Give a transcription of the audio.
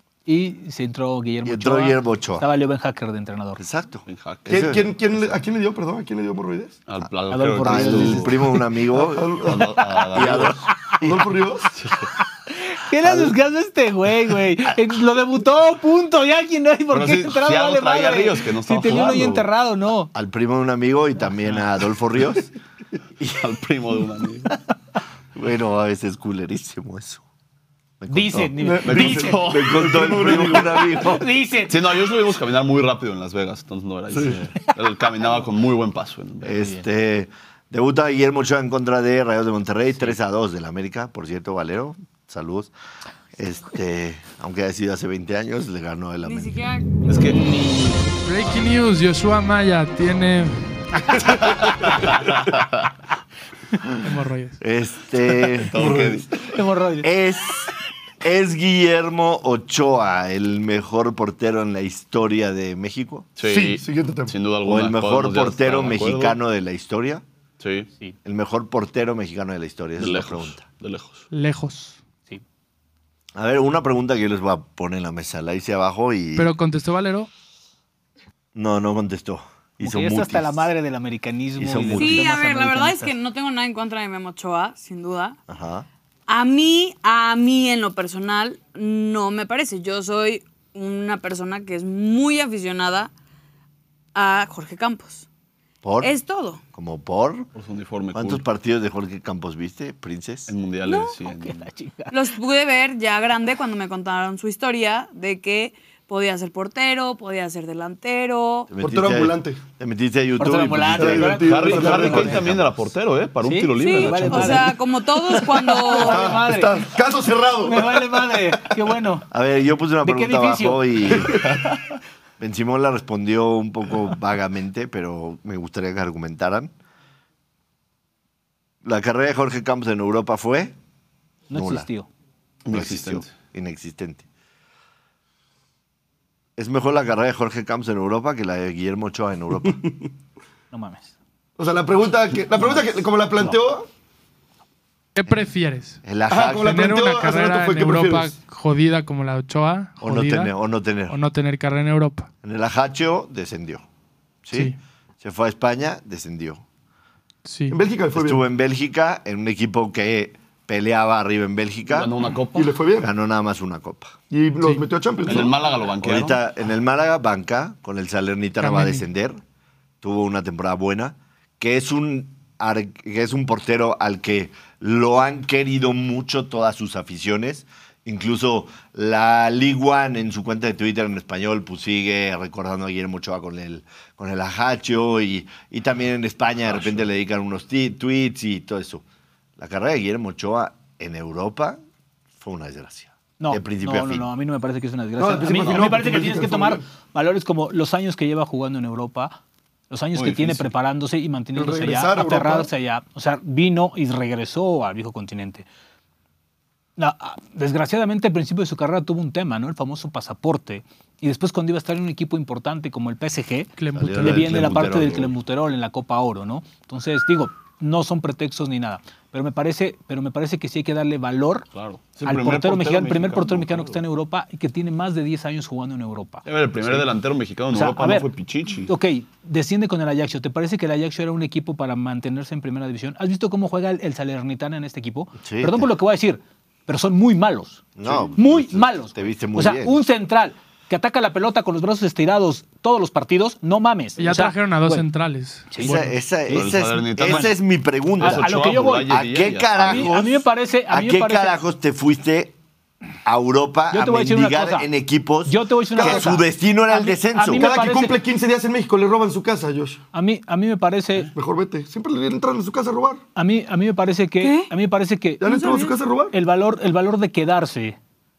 Y se entró Guillermo Y entró Ochoa. Guillermo Ochoa. Estaba Leo Ben Hacker de entrenador. Exacto. En jaque. ¿Quién- Eso- quién- quién le- ¿A quién le dio, perdón? ¿A quién le dio hemorroides? Al, al- Adolfo creo que Ríos. tú- Al primo de un amigo. a- a- a- y a- ¿Adolfo Ríos? ¿Qué le buscando a este güey, güey? Eh, Lo debutó, punto. Ya alguien no hay por Pero qué sí- entrado, sí algo vale traía madre. Ríos que no si estaba tenía uno ya jugando. enterrado, no. al primo de un amigo y también a Adolfo Ríos. al primo de un amigo. Bueno, a veces es culerísimo eso. Me contó. Dicen, Me dicen, contó- Me contó el primo de un amigo. dicen. Sí, no, yo lo vimos caminar muy rápido en Las Vegas, entonces no era ahí. Él caminaba con muy buen paso. en- Este, debuta Guillermo Ochoa en contra de Rayos de Monterrey, 3 a 2 del América, por cierto, Valero, saludos. Este, aunque haya sido hace 20 años, le ganó el Ni América. siquiera. Es que Breaking news, Joshua Maya tiene... Hemorroides. Este, todo que dice. Hemorroides. Eh, es, es Guillermo Ochoa el mejor portero en la historia de México. Sí, Sí, siguiente tema. Sin duda O alguna. el mejor podemos ya estar portero de acuerdo. mexicano de la historia. Sí, El mejor portero mexicano de la historia, de esa es la lejos. pregunta. De lejos. Lejos. A ver, una pregunta que yo les voy a poner en la mesa. La hice abajo y. Pero contestó Valero. no, no contestó. Como Hizo que ya está hasta mutis. la madre del americanismo. Hizo y de mutis. Sí, temas a ver, la verdad es que americanistas. no tengo nada en contra de Memo Ochoa, sin duda. Ajá. A mí, a mí en lo personal, no me parece. Yo soy una persona que es muy aficionada a Jorge Campos. ¿Por? Es todo. ¿Como por? Por su uniforme ¿Cuántos cool. partidos de Jorge Campos viste, Princes? En mundiales, sí. en- Los pude ver ya grande cuando me contaron su historia de que podía ser portero, podía ser delantero. Te Portero metiste a- ambulante. Te metiste a YouTube. Portero y ambulante, pusiste- ¿verdad? Harry, Jorge Harry Kane Campos. también era portero, ¿eh? Para un Sí, tiro libre. Sí, la vale, Champions. o sea, como todos cuando... Vale, madre. Está, caso cerrado. Me vale madre. Qué bueno. A ver, yo puse una ¿De qué pregunta abajo y. edificio? Benzimón la respondió un poco vagamente, pero me gustaría que argumentaran. La carrera de Jorge Campos en Europa fue. No Nula. existió. No existió. Inexistente. Es mejor la carrera de Jorge Campos en Europa que la de Guillermo Ochoa en Europa. No mames. O sea, la pregunta que, la pregunta que como la planteó, ¿Qué prefieres? El ajá. como la ¿Tener planteó una hace rato carrera fue, en ¿qué Europa prefieres? jodida como la de Ochoa? o, no jodida, tener, o no tener. o no tener carrera en Europa. En el ajacheo descendió. ¿sí? Sí. Se fue a España, descendió. Sí. en Bélgica le fue Estuvo bien. en Bélgica, en un equipo que peleaba arriba en Bélgica. Ganó una copa. Y le fue bien. Ganó nada más una copa. Y los metió a Champions. En el ¿no? Málaga lo banquearon. Ahorita en el Málaga, banca, con el Salernitana va a Kameni. descender. Tuvo una temporada buena, que es un ar- que es un portero al que lo han querido mucho todas sus aficiones. Incluso la League One en su cuenta de Twitter en español pues sigue recordando a Guillermo Ochoa con el, con el ajacho y, y también en España de repente le dedican unos ti- tweets y todo eso. La carrera de Guillermo Ochoa en Europa fue una desgracia. No, de principio no, a no, fin. no, a mí no me parece que es una desgracia. No, de a mí, principio a a fin mí me no, parece que porque tienes sí que te tomar fue bien. valores como los años que lleva jugando en Europa, los años Muy que tiene difícil. preparándose y manteniéndose allá, regresar a Europa. aterrarse allá. O sea, vino y regresó al viejo continente. Na- ah, desgraciadamente, al principio de su carrera tuvo un tema, ¿no? El famoso pasaporte. Y después, cuando iba a estar en un equipo importante como el PSG, Clembuterol. le del viene la parte del Clembuterol. Clembuterol en la Copa Oro, ¿no? Entonces, digo, no son pretextos ni nada. Pero me parece, pero me parece que sí hay que darle valor Claro. Es el al primer portero, portero mexicano, el primer mexicano, portero mexicano que claro. está en Europa y que tiene más de 10 años jugando en Europa. A ver, el primer delantero mexicano Eh, en O sea, Europa a no ver, fue Pichichi. Ok, desciende con el Ajaxio. ¿Te parece que el Ajaxio era un equipo para mantenerse en primera división? ¿Has visto cómo juega el, el Salernitana en este equipo? Sí. Perdón por lo que voy a decir, pero son muy malos. No, pues, muy te- malos. te viste O muy sea, bien. un central que ataca la pelota con los brazos estirados todos los partidos, no mames. Y ya O sea, trajeron a dos güey, centrales. Esa, Bueno, esa- pero el esa es, Salernitana- esa es mi pregunta. A- a lo que yo voy. ¿A qué A mí, carajos? a mí me parece. A, ¿A mí me qué parece- carajos te fuiste a Europa Yo a te voy a decir una mendigar cosa. en equipos Yo te voy a decir una que cosa. su destino era A el mí- a descenso? mí me Cada parece- que cumple 15 días en México le roban su casa, Josh. A mí, a mí me parece. Mejor vete. Siempre le entran a su casa a robar. A mí, a mí me parece que. ¿Qué? A mí me parece que. ¿Ya le entraron a su casa a robar? el valor, el valor de quedarse